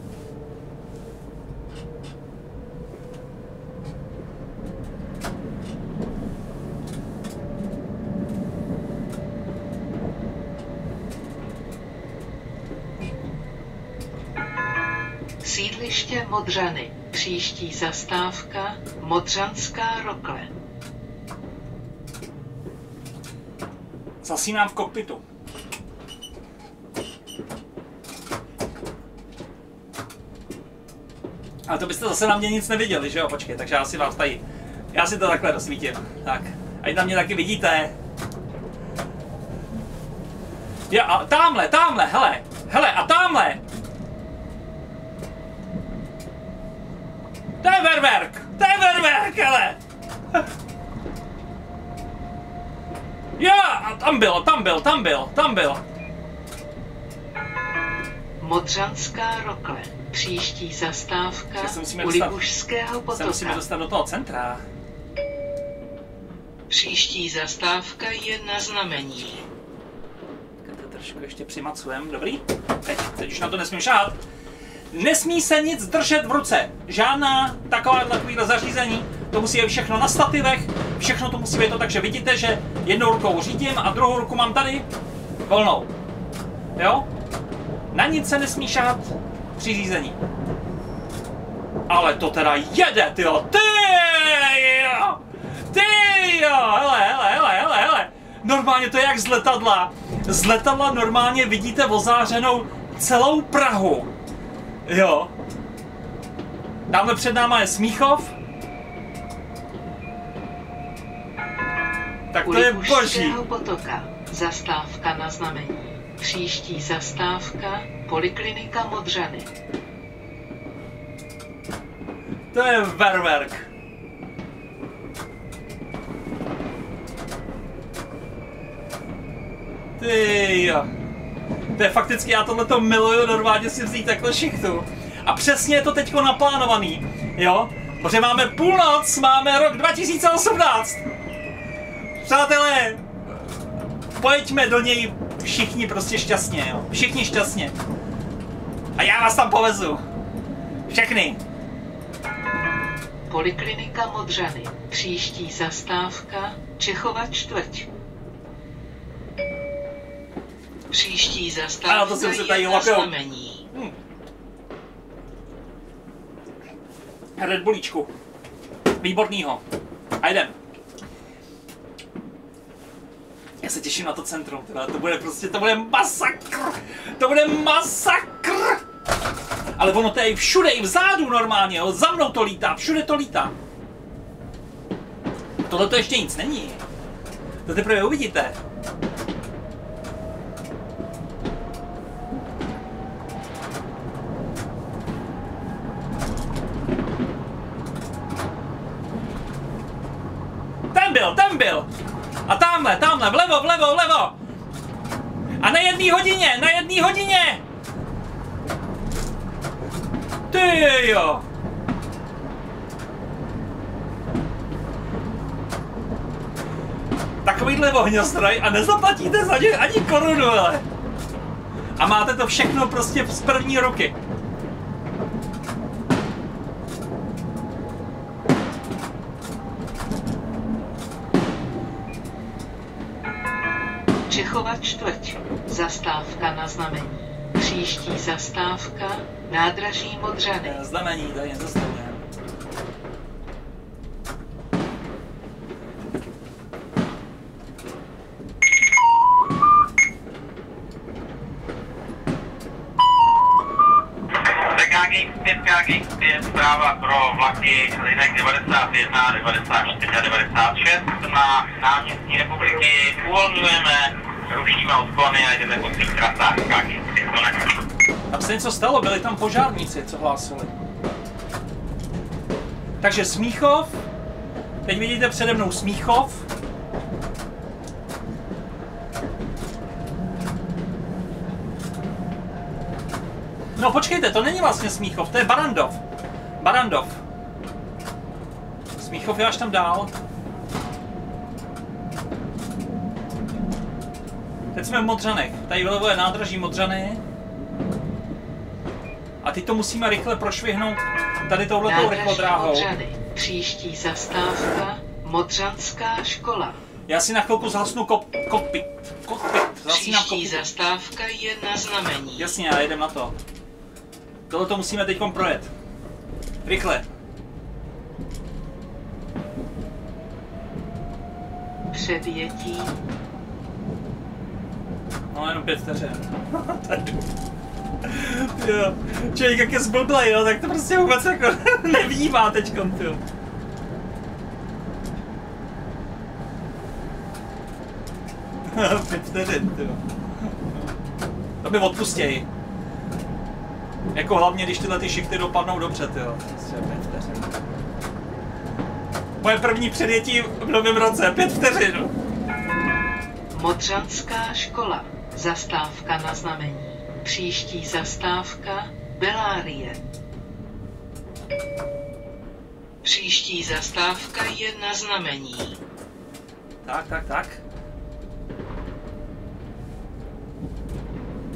Sídliště Modřany. Příští zastávka Modřanská rokle. Zasínám v kokpitu. Ale to byste zase na mě nic neviděli, že jo? Počkej, takže já si vás tady... Já si to takhle rozsvítím. Tak. Ať na mě taky vidíte. Jo, a tamhle, tamhle, hele. Hele, a tamhle. Verwerk. To je verwerk, hele. Jo, a tam byl, tam byl, tam byl, tam byl. Modřanská rokle. Příští zastávka u Libušského Se musíme potoka. dostat do toho centra. Příští zastávka je na znamení. Tak to trošku ještě přimacujem, dobrý? Teď, teď už na to nesmím šát. Nesmí se nic držet v ruce. Žádná taková takovýhle zařízení. To musí být všechno na stativech. Všechno to musí být to tak, že vidíte, že jednou rukou řídím a druhou ruku mám tady volnou. Jo? Na nic se nesmí šát při řízení. Ale to teda jede, ty jo, ty jo, ty hele, hele, hele, hele, hele. Normálně to je jak z letadla. Z letadla normálně vidíte ozářenou celou Prahu. Jo. Tamhle před náma je Smíchov. Tak to je boží. Potoka. Zastávka na znamení. Příští zastávka Poliklinika Modřany. To je verwerk. Ty jo. To je fakticky, já tohleto miluju normálně si vzít takhle šichtu. A přesně je to teďko naplánovaný, jo? Protože máme půlnoc, máme rok 2018. Přátelé, pojďme do něj všichni prostě šťastně, jo? Všichni šťastně. A já vás tam povezu. Všechny. Poliklinika Modřany. Příští zastávka Čechova čtvrť. Příští zastávka Ano, to jsem se tady lokal. znamení. Red Bullíčku. Výbornýho. A jdem. Já se těším na to centrum, teda. to bude prostě, to bude masakr, to bude masakr. Ale ono to je i všude, i vzadu normálně, jo. za mnou to lítá, všude to lítá. Tohle to ještě nic není. To teprve uvidíte. Ten byl, ten byl. A tamhle, vlevo, vlevo, vlevo. A na jedné hodině, na jedné hodině. Ty jo. Takovýhle ohňostroj a nezaplatíte za ně ani korunu, ale. A máte to všechno prostě z první ruky. Čechova čtvrť. Zastávka na znamení. Příští zastávka Nádraží Modřany. Znamení, tady něco stejně. TKG 5, KG 5, zpráva pro vlaky linek 91, 94 a 96 na náměstí republiky uvolňujeme, rušíme odklony a jdeme po svých trasách KG 5, konec. Tam se něco stalo, byli tam požárníci, co hlásili. Takže Smíchov, teď vidíte přede mnou Smíchov. No počkejte, to není vlastně Smíchov, to je Barandov. Barandov. Smíchov je až tam dál. Teď jsme v Modřanech. Tady vylevuje nádraží Modřany. A teď to musíme rychle prošvihnout tady touhletou rychlodráhou. Modřany. Příští zastávka Modřanská škola. Já si na chvilku zhasnu kop. Kokpit. Zasínám Příští kokpit. zastávka je na znamení. Jasně, já jedem na to. Tohle to musíme teď projet. Rychle. Předjetí No jenom pět vteřin. Jo. Člověk jak je zblblej, jo, tak to prostě vůbec jako nevývá teď ty. pět vteřin. To mi odpustěj. Jako hlavně, když tyhle ty šikty dopadnou dobře, ty. Prostě pět vteřin. Moje první předjetí v novém roce, pět vteřin. Modřanská škola. Zastávka na znamení. Příští zastávka Belárie. Příští zastávka je na znamení. Tak, tak, tak.